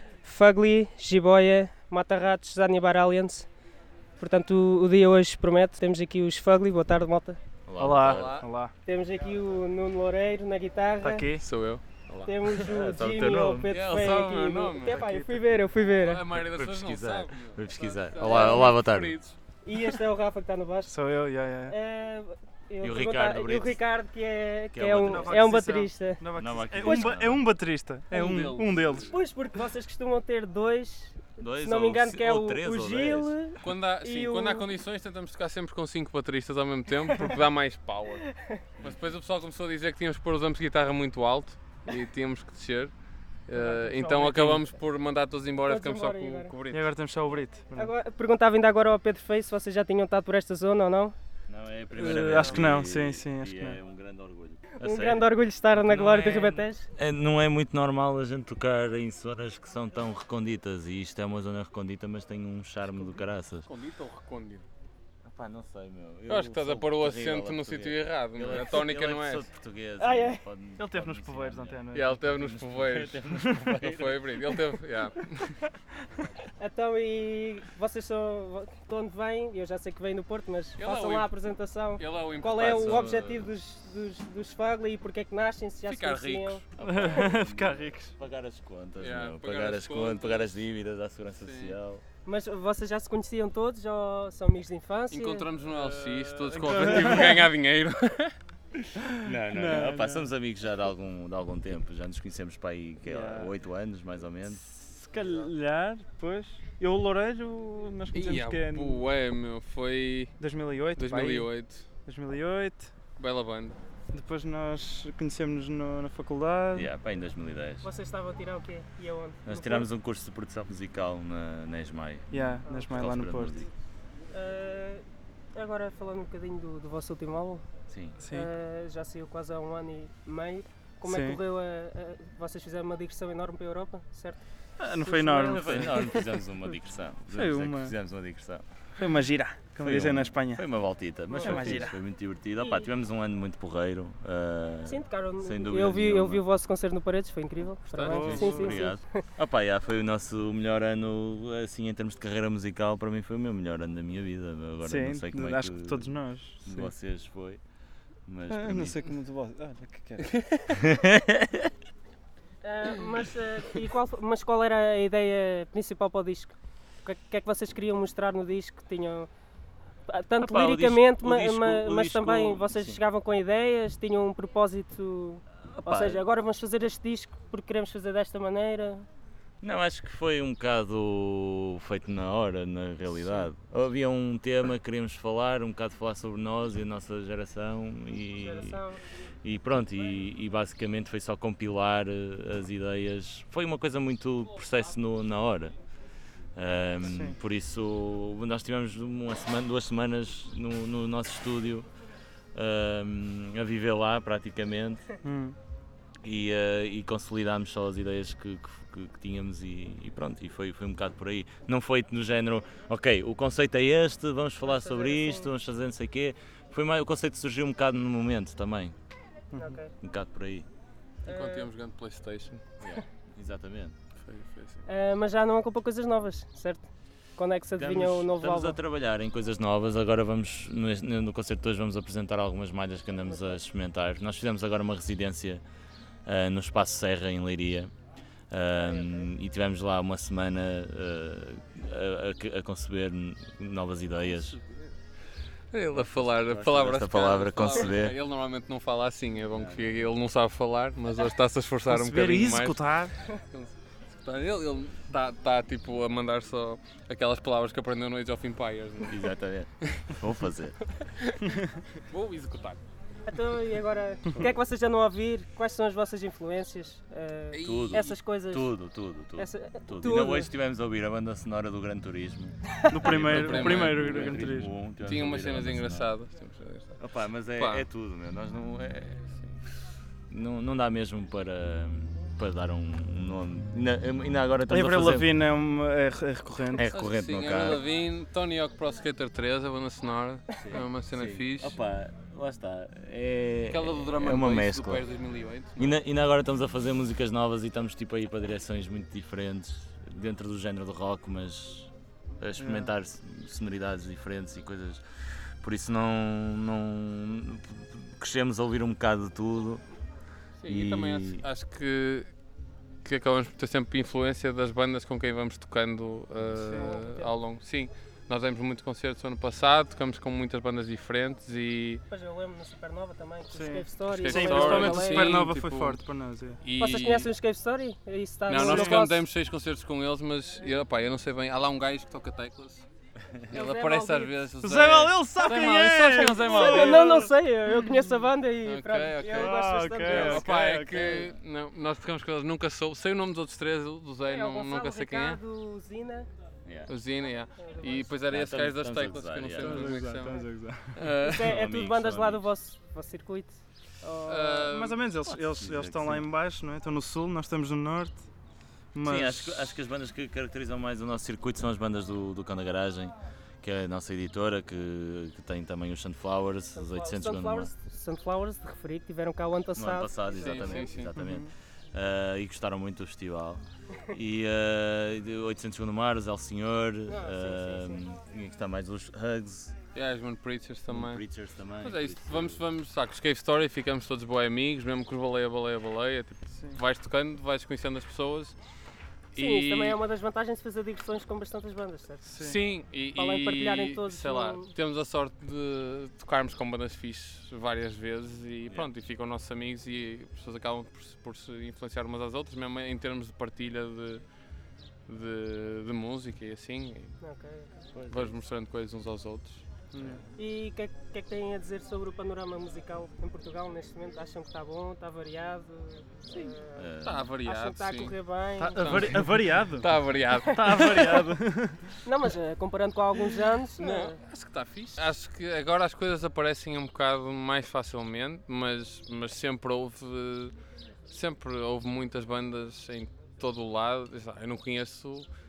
Fugly, Jiboia, Matarratos, Zanibar Aliens. Portanto, o- o dia hoje promete. Temos aqui os Fugly, boa tarde, malta. Olá. Olá. Olá. Temos aqui o Nuno Loureiro na guitarra. Tá Está aqui? Sou eu. Temos É, Ah, o sabe o teu Jimmy ou o nome? Pedro Yeah, Feio sabe É, o aqui. meu no- nome. Epá, eu fui ver, eu fui ver. A maioria das Vou pessoas não é? pesquisar, sabe. meu. vou pesquisar. Sabe, Olá, sabe, olá, meus boa tarde. preferidos. E este é o Rafa que está no baixo. Sou eu, já, já. É, Eh, eu E o pergunto- Ricardo e o Brito. Ricardo que é, que é é o um, baterista. é um baterista. Nova É um, aquisição. ba- é um baterista. É Um um, deles. um deles. Pois, porque vocês costumam ter dois, Dois se não me ou engano, ci- que é ou o, três o ou Gil. eh, dez. Quando há, E sim, o- quando há condições, tentamos tocar sempre com cinco bateristas ao mesmo tempo, porque dá mais power. Mas depois o pessoal começou a dizer que tínhamos que pôr os amplos de guitarra muito alto e tínhamos que descer. Eh, então acabamos por mandar todos embora e um Todos ficamos só embora com agora. o cobrido. E agora temos só o Brito. Agora, perguntava ainda agora ao Pedro Feio se vocês já tinham estado por esta zona ou não. Não, é a Eh, primeira vez. acho que não, e- sim, sim, acho e que não. É um grande orgulho. A um sério. grande orgulho de estar na Não Glória do é- Ribatejo. É, não é muito normal a gente tocar em zonas que são tão reconditas e isto é uma zona recondita, mas tem um charme do caraças. Escondido ou recondido? Opá, não sei, meu. Eu acho que estás a sou pôr o terrível acento a no português. sítio errado, Ele meu. a de- tónica ele não é. de é. sul português, Ah, é? ele pode- Ele teve pode nos me poveiros ensinar ontem à melhor. noite. E ele teve nos Ele poveiros. teve nos poveiros. Não foi abrigo. Ele teve. yeah. Então, e vocês são. De onde vêm? Eu já sei que vêm do Porto, mas Ele é façam o lá a imp- apresentação. Ele é o Qual é importante. o só- objetivo dos, dos, dos Fugly e porque é que nascem? Se já Ficar se conheciam? ricos. Ficar ricos. Pagar as contas, Yeah, meu. pagar Pagar, as as contas, contas. pagar as dívidas à segurança Sim. social. Mas vocês já se conheciam todos ou são amigos de Eh, então- infância? Encontramos no LX, todos com o encontramos- objetivo de ganhar dinheiro. Não, não, Não, não. Opa, não. somos amigos já de algum, de algum tempo, já nos conhecemos para aí que é, Yeah. 8 anos, mais ou menos. Se calhar, pois. Eu, o Loureiro, nós Ia, conhecemos que é em bué, meu, foi 2008. pá, aí. 2008. 2008. Bela banda. Depois nós conhecemos no, na faculdade. Yeah, pá, em 2010. Vocês estavam a tirar o quê? E aonde? Nós No tirámos Porto? um curso de produção musical na, na ESMAI. Yeah, nas mais lá no Escola Porto. de Música. Ah, agora falando um bocadinho do, do vosso último álbum, Sim. Sim. ah, já saiu quase há um ano e meio. Como é que Sim. correu a, a- Vocês fizeram uma digressão enorme para a Europa, certo? Ah, não foi Sim, senhora, enorme. Foi enorme, fizemos uma digressão. Foi Podemos dizer que uma. Fizemos uma digressão. Foi uma gira, como Foi dizem um- na Espanha. Foi uma voltita, mas Foi foi, é uma fixe, gira. foi muito divertido. Opa, E- tivemos um ano muito porreiro. ah, Sim, tocaram. sem eu, dúvida vi, eu nenhuma. vi o vosso concerto no Paredes, foi incrível. Parabéns. Gostaste? Sim, sim, sim. Obrigado. Opa, yeah, foi o nosso melhor ano, assim, em termos de carreira musical, para mim foi o meu melhor ano da minha vida. Agora não sei como Sim, é acho que todos nós. de sim. vocês foi. Mas Ah, para não mim- sei como de vocês. Olha, que quero. Ah, mas, ah, e qual, mas qual era a ideia principal para o disco? O que, é- que é que vocês queriam mostrar no disco? Tinham. ah, Tanto Epá, o liricamente, disco- o ma- disco- ma- o mas disco- também vocês sim. chegavam com ideias, tinham um propósito Ou Opa, seja, agora vamos fazer este disco porque queremos fazer desta maneira. Não, acho que foi um bocado feito na hora, na realidade. Havia um tema que queríamos falar, um bocado falar sobre nós e a nossa geração e, Geração. e pronto, e, e basicamente foi só compilar eh, as ideias. Foi uma coisa muito processo no- na hora. Ahm, Sim. por isso nós tivemos uma semana, duas semanas no, no nosso estúdio ahm, a viver lá praticamente Hum. e, eh, e consolidámos só as ideias que, que- que- que tínhamos e, e pronto, e foi, foi um bocado por aí. Não foi no género, ok, o conceito é este, vamos falar Vamos fazer sobre assim." isto, vamos fazer não sei o quê. Foi mais, o conceito surgiu um bocado no momento também, Ok. um bocado por aí. Ah. Enquanto íamos jogando Playstation. Exatamente. Foi, foi assim. Ah, mas já não ocupa coisas novas, certo? Quando é que se adivinha o novo estamos a álbum? trabalhar em coisas novas, agora vamos, no, no concerto de hoje vamos apresentar algumas malhas que andamos a experimentar. Nós fizemos agora uma residência ah, no Espaço Serra, em Leiria, ah, e tivemos lá uma semana ah, a- a, a conceber novas ideias. Ele a falar a Gosto palavra. desta a ficar- palavra, a palavra- conceber. Ele normalmente não fala assim, é bom que fique. Ele não sabe falar, mas hoje está-se a esforçar um Conceber e bocadinho mais. executar. Ele, ele está, está tipo a mandar só aquelas palavras que aprendeu no Age of Empires. né? Exatamente. Vou fazer. Vou executar. Então, e agora? O que é que vocês já não ouvir? Quais são as vossas influências? Ah, Tudo. essas coisas. Tudo, tudo, tudo. Essa- tudo. tudo. Ainda hoje estivemos a ouvir a banda sonora do Gran Turismo. No primeiro, No no primeiro, primeiro, Gran no Turismo. um, tivemos Tinha a umas ouvir a cenas banda sonora. engraçadas. tinha umas cenas engraçadas. Opa, mas é, Pá. é tudo, meu. Nós não, é- não, não dá mesmo para, para dar um nome. Ainda, ainda agora estamos Avril a fazer... Lavigne é, uma, é, re- é recorrente. É recorrente Sim, no Avril carro. Lavigne, Tony Hawk Pro Skater 3, a banda sonora. É uma cena Sim. fixe. Opa, Lá está. É, Aquela do drama é uma do mescla. PES 2008. não é? Ainda, ainda agora estamos a fazer músicas novas e estamos tipo aí para direções muito diferentes dentro do género do rock, mas a experimentar sonoridades diferentes e coisas. Por isso não, não crescemos a ouvir um bocado de tudo. Sim, e, também acho, E- acho que, que acabamos por ter sempre influência das bandas com quem vamos tocando uh, ao longo. Sim, nós demos muitos concertos ano passado, tocamos com muitas bandas diferentes e. Depois eu lembro no Supernova também, com o Sim. Escape Story. Escape Sim, Story, principalmente o sim, Supernova tipo- foi forte para nós. É. e- Vocês conhecem o Escape Story? Isso está Não, no- nós no tocamos, vosso- demos seis concertos com eles, mas eu, opá, eu não sei bem. Há lá um gajo que toca teclas. Ele É Zé aparece às Maldito. vezes. o O Zé Mal, ele sabe Zé quem Mal, ele sabe quem é o Zé Mal. Eu é. Não, não sei, eu eu conheço a banda e Ok, pronto, ok. eu gosto Ah, bastante ok. deles. Opá, é ok. que não, nós ficamos com eles, nunca soube. Sei o nome dos outros três, do É, Zé, o não, nunca Gonçalo sei quem é. Ricardo, Zina. O Zina, yeah. E depois era Não, esse gajo estamos- das estamos teclas, a que eu não sei gozar, muito bem como é que Estamos são. a gozar. Ah, Isso é, é tudo amigos, bandas são lá do amigos. vosso, vosso circuito? Ou- ah, Mais ou menos, eles, eles, dizer eles que estão lá sim. em baixo, não é? estão no sul, nós estamos no norte. Mas... Sim, acho, que- acho que as bandas que caracterizam mais o nosso circuito são as bandas do, do Cão da Garagem, que é a nossa editora, que, que tem também os Sunflowers, os 800 Sunflowers, é? no, Sunflowers, de referir, que tiveram cá o ano no ano passado. passado, Sim, exatamente. sim, sim. exatamente. Ah, e gostaram muito do festival. E ah, de 800 Segundo Mares, El Senhor, Ah, sim, sim, ah, e aqui está mais os Hugs, yeah, os Moon Preachers também. Preachers também. Mas é isto, por isso- vamos, vamos, saco, Cave Story, ficamos todos boi amigos, mesmo com os baleia, baleia, baleia. Tipo, vais tocando, vais conhecendo as pessoas. Sim, isso também é uma das vantagens de fazer diversões com bastantes bandas, certo? Sim, e, Para além de e- partilharem todos sei lá, um- temos a sorte de tocarmos com bandas fixes várias vezes e pronto, e ficam nossos amigos e as pessoas acabam por, se- por se influenciar umas às outras, mesmo em termos de partilha de, de, de música e assim, e Ok, ok. vamos mostrando coisas uns aos outros. E o que, é que- o que é que têm a dizer sobre o panorama musical em Portugal neste momento? Acham que está bom, está variado? Sim. Ah, acham que Está Tá Eh, variado, está a sim. Tá. correr bem? Está avari- tá avariado. Está variado. Está avariado. Não, mas eh, comparando com há alguns anos, Não, eh, acho que está fixe. Acho que agora as coisas aparecem um bocado mais facilmente, mas, mas sempre houve sempre houve muitas bandas em todo o lado. Eu não conheço,